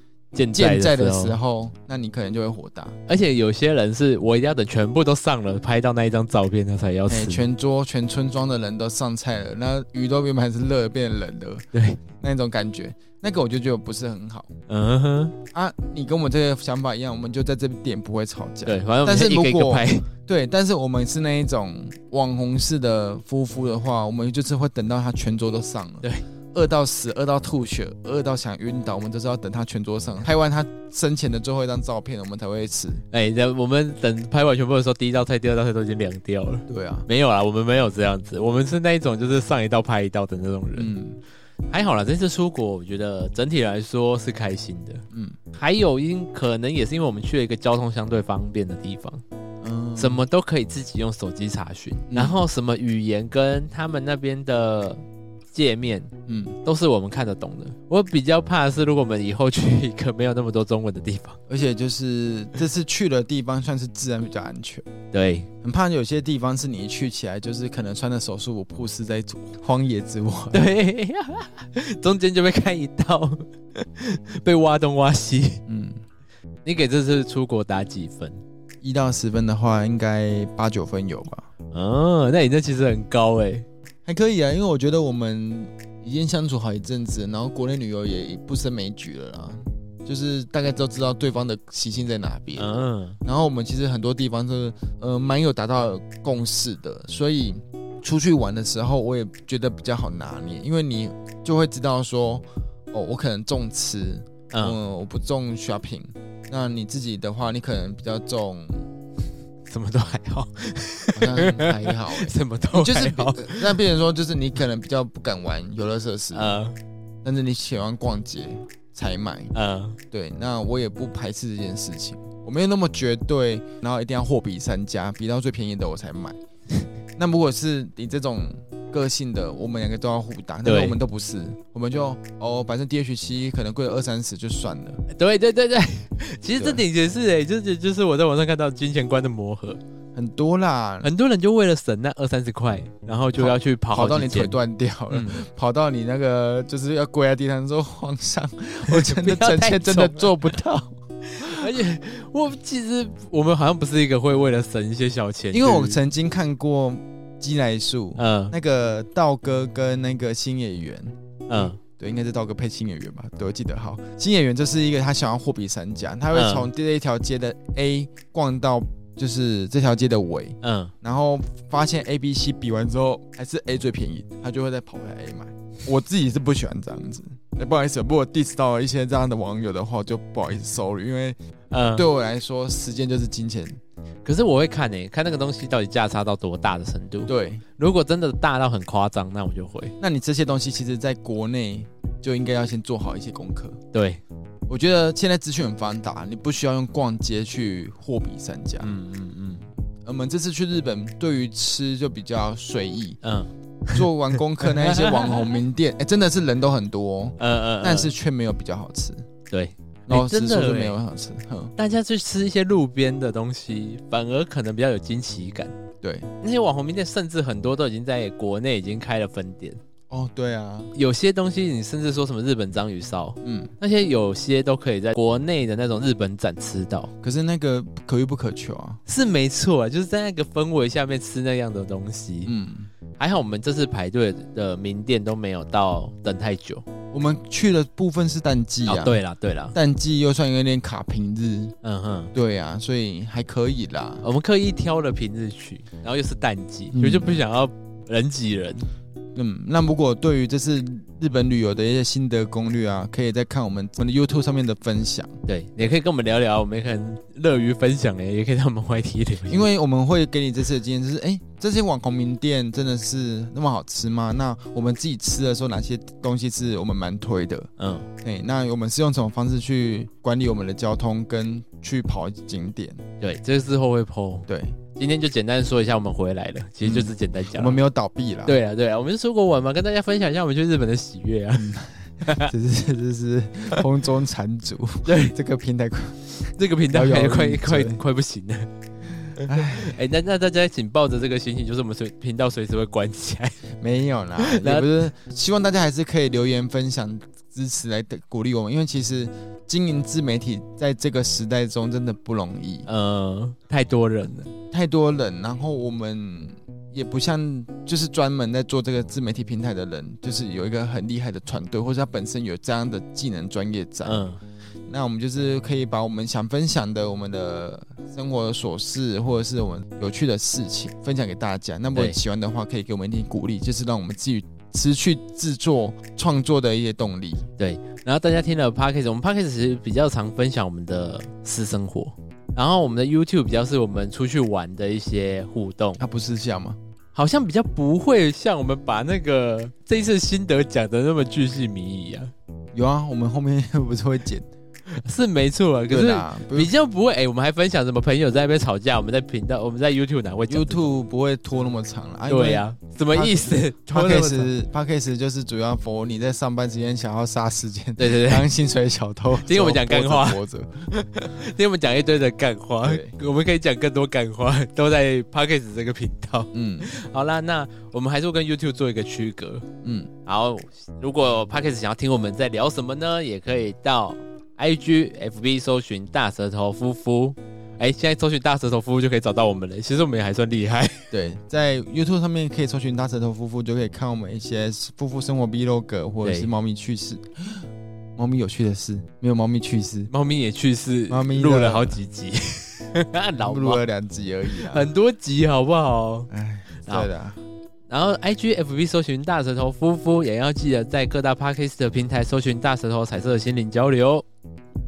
健健在在的的时时候，候，那你可能就会火大。而且有些人是我一定要等全部都上了，拍到那一张照片他才要哎、吃。全桌全村庄的人都上菜了，那鱼都原本还是热的变冷的，对，那种感觉，那个我就觉得不是很好嗯哼，啊。你跟我这个想法一样，我们就在这点不会吵架。对，反正我们但是一个一如个果拍，对但是我们是那一种网红式的夫妇的话，我们就是会等到他全桌都上了，对，饿到死，饿到吐血，饿到想晕倒，我们就是要等他全桌 上，拍完他生前的最后一张照片，我们才会吃。哎，那我们等拍完全部的时候，第一道菜、第二道菜都已经凉掉了。对啊，没有啦，我们没有这样子，我们是那一种就是上一道拍一道的那种人。嗯还好啦，这次出国我觉得整体来说是开心的。嗯还有因可能也是因为我们去了一个交通相对方便的地方，嗯，什么都可以自己用手机查询，嗯然后什么语言跟他们那边的界面嗯，都是我们看得懂的。我比较怕的是，如果我们以后去一个没有那么多中文的地方，而且就是这次去的地方算是自然比较安全，对，很怕有些地方是你一去起来就是可能穿着手术服曝尸在荒野之外。对，中间就被开一道， 被挖东挖西。嗯，你给这次出国打几分？一到十分的话，应该八九分有吧？嗯，那你这其实很高哎、还可以啊，因为我觉得我们已经相处好一阵子，然后国内旅游也不胜枚举了啦，就是大概都知道对方的习性在哪边。嗯，然后我们其实很多地方是呃蛮有达到共识的，所以出去玩的时候我也觉得比较好拿捏，因为你就会知道说，哦，我可能重吃，嗯、嗯，我不重 shopping。那你自己的话，你可能比较重，什么都还好，，好像还好、欸 什么都嗯就是还比好。啊那变成说，就是你可能比较不敢玩游乐设施，嗯但是你喜欢逛街采买，嗯对，那我也不排斥这件事情，我没有那么绝对，然后一定要货比三家，比到最便宜的我才买。 那如果是你这种个性的，我们两个都要互打，但是对我们都不是，我们就哦，反正 DH 七可能贵二三十就算了，对对对对，其实这对点也是哎、就是就是我在网上看到金钱观的磨合，很多啦，很多人就为了省那二三十块，然后就要去跑跑到好几你腿间，断掉了，嗯，跑到你那个就是要跪在地上说 皇上，我真的不要臣太妾真重的啊了做不到。 而且我其实我们好像不是一个会为了省一些小钱去，因为我曾经看过鸡来树、嗯那个道哥跟那个新演员，嗯对，应该是道哥配新演员吧？对，我记得好。新演员就是一个他想要货比三家，他会嗯从这一条街的 A 逛到就是这条街的尾，嗯，然后发现 A、B、C 比完之后还是 A 最便宜，他就会再跑回来 A 买。我自己是不喜欢这样子。哎，不好意思，如果 diss 到了一些这样的网友的话，我就不好意思 sorry，因为嗯，对我来说，时间就是金钱。可是我会看诶、看那个东西到底价差到多大的程度。，对，如果真的大到很夸张，那我就会。那你这些东西其实在国内就应该要先做好一些功课。对，我觉得现在资讯很发达，你不需要用逛街去货比三家。嗯嗯嗯，我们这次去日本，对于吃就比较随意 嗯做完功课那一些网红名店，哎、真的是人都很多 哦、呃呃，但是却没有比较好吃。对，老哎真实的说，就欸没有很好吃。哼，大家去吃一些路边的东西，反而可能比较有惊奇感。对，那些网红名店，甚至很多都已经在国内已经开了分店。哦，对啊，有些东西，你甚至说什么日本章鱼烧，嗯，那些有些都可以在国内的那种日本展吃到，可是那个可遇不可求啊。是没错啊，就是在那个氛围下面吃那样的东西。嗯，还好我们这次排队的名店都没有到等太久。我们去的部分是淡季啊，哦，，对啦，对啦，淡季又算有点卡平日，嗯哼，对啊，所以还可以啦。我们刻意挑了平日去，然后又是淡季，嗯我就不想要人挤人。嗯，那如果对于这次日本旅游的一些心得攻略啊，可以再看我们我们的 YouTube 上面的分享，对，你也可以跟我们聊聊，我们也很乐于分享诶，也可以让我们 YT 留言。因为我们会给你这次的经验，就是哎、诶这些网红名店真的是那么好吃吗？那我们自己吃的时候，哪些东西是我们蛮推的？嗯，对，那我们是用什么方式去管理我们的交通跟去跑景点？对，这个之后会 PO。对，今天就简单说一下我们回来了，其实就是简单我讲。们没有倒闭啦，，对啊，对啊，我们是出国玩嘛，跟大家分享一下我们去日本的喜悦嗯啊。只是只是空中残烛， 对，这个平台 这个频道遥遥快无快期快快不行了。 哎，那那大家请抱着这个心情，就是我们随频道随时会关起 来。没有啦， 那也不是。希望大家还是可以留言分享支持来的鼓励我们，因为其实经营自媒体在这个时代中真的不容易，呃，嗯太多人了。太多人，然后我们也不像就是专门在做这个自媒体平台的人，就是有一个很厉害的团队，或者他本身有这样的技能专业在。嗯，那我们就是可以把我们想分享的我们的生活琐事，或者是我们有趣的事情分享给大家。那么对喜欢的话，可以给我们一点鼓励，就是让我们自己持续制作创作的一些动力。然后大家听了 podcast，我们 podcast 其实比较常分享我们的私生活，然后我们的 YouTube 比较是我们出去玩的一些互动，啊，不是这样吗？好像比较不会像我们把那个这一次心得讲的那么巨细靡遗啊。有啊，我们后面不是会剪，是没错啊。可对是啦，不比较不会哎、我们还分享什么朋友在那边吵架，我们在频道我们在 YouTube 哪会讲这个 YouTube 不会拖那么长了啊。因为对呀、什么意思？拖那么长 Podcast Podcast 就是主要 for 你在上班时间想要杀时间，对对对，当薪水小偷。今天我们讲干话活着，活着今天我们讲一堆的干话对，我们可以讲更多干话，都在 Podcast 这个频道。嗯好啦，那我们还是会跟 YouTube 做一个区隔。嗯，然后，如果 Podcast 想要听我们在聊什么呢，也可以到 IG、FB 搜寻大舌头夫妇。哎，现在搜寻大舌头夫妇就可以找到我们了。其实我们也还算厉害。对，在 YouTube 上面可以搜寻大舌头夫妇，就可以看我们一些夫妇生活 vlog 或者对是猫咪 趣事。猫咪有趣的事，没有猫咪趣事，猫咪也去世，猫咪的录了好几集， 老录猫了两集而已 啊。很多集，好不好？哎，好对的啊，然后 I G F B 搜寻大舌头夫妇，也要记得在各大 Podcast 的平台搜寻大舌头彩色的心灵交流。